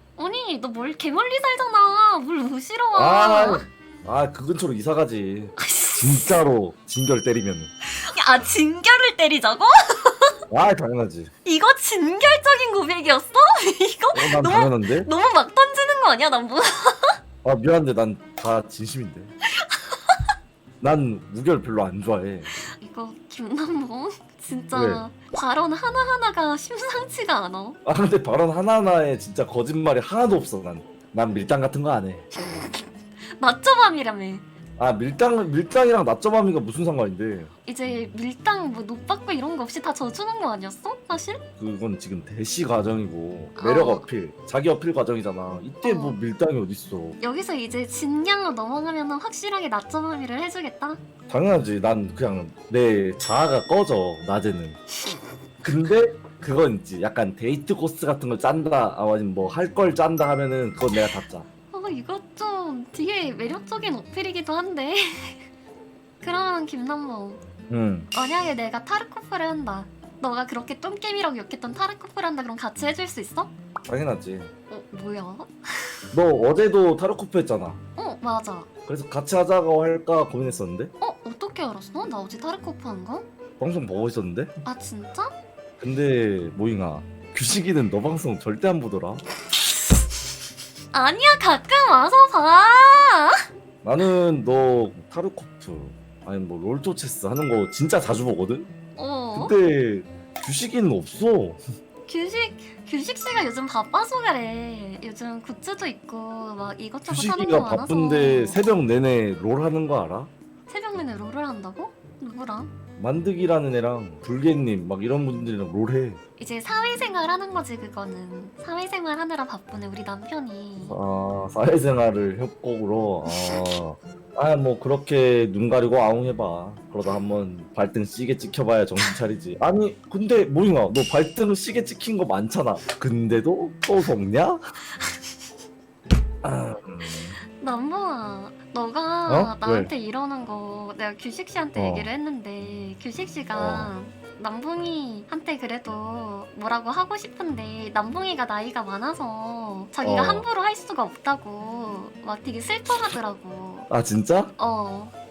아니 너 뭘 개멀리 살잖아. 뭘 모시러 아, 와. 아그 근처로 이사 가지. 진짜로 진결 때리면. 아 진결을 때리자고? 아 당연하지. 이거 진결적인 고백이었어? 이거 어, 난 너무- 당연한데. 너무 막 던지는 거 아니야 남부? 아 미안한데 난 다 진심인데. 난 무결 별로 안 좋아해. 이거 김남봉 진짜 왜? 발언 하나 하나가 심상치가 않아. 아 근데 발언 하나하나에 진짜 거짓말이 하나도 없어 난. 난 밀당 같은 거 안 해. 낮저밤이라며. 아 밀당 밀당이랑 낮점함이가 무슨 상관인데? 이제 밀당 뭐 노받고 이런 거 없이 다 져주는 거 아니었어? 사실? 그건 지금 대시 과정이고 매력 어. 어필, 자기 어필 과정이잖아. 이때 뭐 어. 밀당이 어딨어? 여기서 이제 진양으로 넘어가면 확실하게 낮저밤이를 해주겠다. 당연하지. 난 그냥 내 자아가 꺼져 낮에는. 근데 그건 있지. 약간 데이트 코스 같은 걸 짠다, 아, 아니면 뭐 할 걸 짠다 하면은 그건 내가 다 짜. 어 이것 좀 되게 매력적인 어필이기도 한데. 그러면 김남봉 응. 만약에 내가 타르코프를 한다. 너가 그렇게 똥개미라고 욕했던 타르코프를 한다 그럼 같이 해줄 수 있어? 당연하지. 어 뭐야? 너 어제도 타르코프 했잖아. 어 맞아. 그래서 같이 하자고 할까 고민했었는데 어 어떻게 알았어? 나 어제 타르코프 한 거? 방송 보고 있었는데. 아 진짜? 근데 모잉아 규식이는 너 방송 절대 안 보더라. 아니야 가끔 와서 봐. 나는 너 타르코프 아니 뭐 롤토 체스 하는 거 진짜 자주 보거든. 어? 근데 규식이는 없어. 규식 규식 씨가 요즘 바빠서 그래. 요즘 굿즈도 있고 막 이것저것 하는 거 규식이가 많아서. 바쁜데 새벽 내내 롤 하는 거 알아? 새벽 내내 롤을 한다고? 누구랑? 만득이라는 애랑 불개님 막 이런 분들이랑 롤해. 이제 사회생활 하는 거지 그거는. 사회생활 하느라 바쁘네 우리 남편이. 아 사회생활을 협곡으로. 아뭐 그렇게 눈 가리고 아웅 해봐. 그러다 한번 발등 시계 찍혀봐야 정신 차리지. 아니 근데 모잉아 너 발등 시계 찍힌 거 많잖아. 근데도 또 속냐? 아, 음. 남봉아, 너가 어? 나한테 이러는 거 내가 규식 씨한테 어. 얘기를 했는데 규식 씨가 남봉이한테 그래도 뭐라고 하고 싶은데 남봉이가 나이가 많아서 자기가 어. 함부로 할 수가 없다고 막 되게 슬퍼하더라고. 아 진짜? 어,